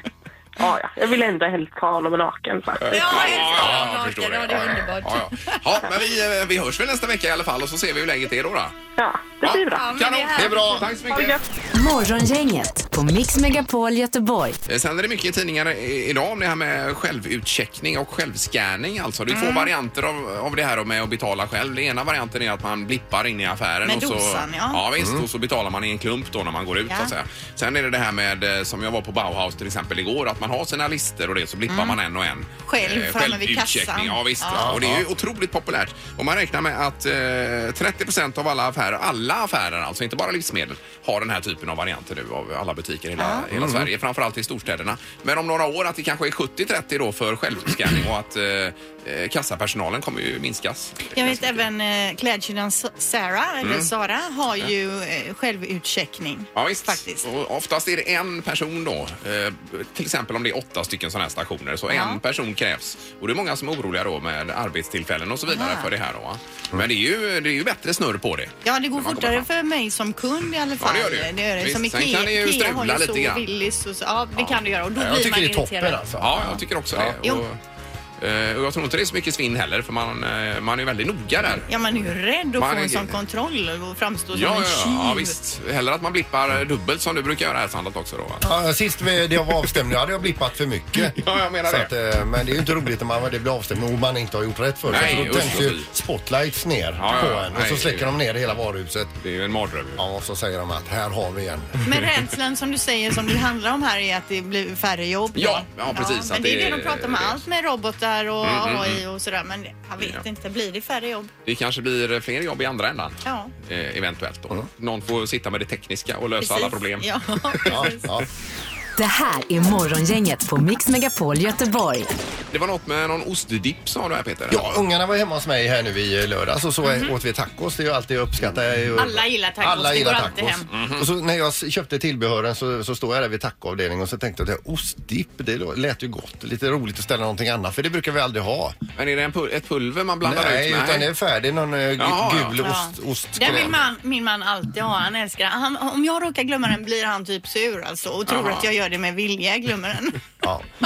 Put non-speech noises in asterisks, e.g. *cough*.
Ja, ja. Jag vill ändå helst ha honom naken. Så. Ja, just det. jag förstår Ja, det är underbart. Ja, ja. ja men vi, eh, vi hörs väl nästa vecka i alla fall och så ser vi hur läget är då. då. Ja, det blir bra. men Kanon, är det är bra. härligt. Tack så Ha det mycket. gött. Morgongänget på Mix Megapol Göteborg. Eh, Sen är det mycket i tidningar i- idag om det här med självutcheckning och självscanning. Alltså, det är Mm. två varianter av, av det här då med att betala själv. Den ena varianten är att man blippar in i affären. Med och så, dosan, ja. Ja, visst. Och så betalar man i en klump då när man går ut. Ja. Så att säga. Sen är det det här med, eh, som jag var på Bauhaus till exempel igår, att man har sina listor och det så blippar man en och en. Mm. Eh, Själv framme vid självutcheckning. kassan. Ja, visst. Ja. Och det är ju otroligt populärt. Och man räknar med att eh, 30 av alla affärer, alla affärer alltså, inte bara livsmedel, har den här typen av varianter nu av alla butiker i hela, hela Mm. Sverige, framförallt i storstäderna. Men om några år att det kanske är 70-30 då för självscanning och att eh, eh, kassapersonalen kommer ju minskas. Jag vet även eh, klädkedjan S- Sarah, eller Sara, har ju eh, självutcheckning. Mm. Ja, visst. Faktiskt. Och oftast är det en person då. Eh, till exempel om det är åtta stycken sådana här stationer. Så en person krävs. Och det är många som är oroliga då med arbetstillfällen och så vidare Ja. Mm. för det här då. va. Men det är ju, det är ju bättre snurr på det. Ja, det går När man kommer fortare fram. för mig som kund i alla fall. gör det ju. Visst, Som sen Ikea, kan det ju Ikea har strula ju lite så grann. Willys och så. Ja, det Ja. kan du göra och då Jag blir man tycker det är irriterad. toppen alltså. Ja, jag tycker också det. Ja. Och, eh, och jag tror inte det är så mycket svinn heller för man, eh, man är väldigt noga där. Ja, man är ju rädd att Man få är- en sån kontroll och framstå som Ja, en ja, tjuv. Mm. ja, visst. Hellre att man blippar dubbelt som du brukar göra här Sandholt också då. va? Ja, sist vi, det var avstämning hade jag blippat för mycket. *laughs* Ja, jag menar så det. att, eh, men det är ju inte roligt när man, det blir avstämning och man inte har gjort rätt för sig. Nej, så usch, då tänds vad ju fint. spotlights ner Ja, på ja, ja. en och Nej, så släcker det- de ner hela varuhuset. Det är ju en mardröm ju. Ja, och så säger de att här har vi en. Men rädslan som du säger som det handlar om här är att det blir färre jobb. då. Ja, ja, precis, men att det är det- det de pratar om. det- Allt med robotar och AI och sådär. Men jag vet mm. Ja. inte, blir det färre jobb? Det kanske blir fler jobb i andra ändan. Ja. Eh, eventuellt då. Mm. Någon får sitta med det tekniska och lösa alla Precis. problem. *laughs* Ja, *laughs* Ja, precis. ja. Det här är Morgongänget på Mix Megapol Göteborg. Det var något med någon ostdipp sa du här Peter. ja, ungarna var hemma hos mig här nu i eh, lördags och så åt vi tacos. Det är ju alltid jag uppskattar. Jag är ju- Mhm. Alla gillar tacos. Alla Det gillar går alltid tacos. Och så när jag s- köpte tillbehören så, så står jag där vid tacoavdelningen och så tänkte jag att ostdipp, det lå- lät ju gott. Lite roligt att ställa någonting annat för det brukar vi aldrig ha. Men är det en pul- ett pulver man blandar Nej, ut med? utan det är färdig någon eh, gu- Jaha, ja. gul Ja. ost, ostkräm. Den vill man, min man alltid ha. Han älskar den. han, Om jag råkar glömma den blir han typ sur alltså och tror Jaha. att jag gör det med vilja. Jag glömmer den. Ja.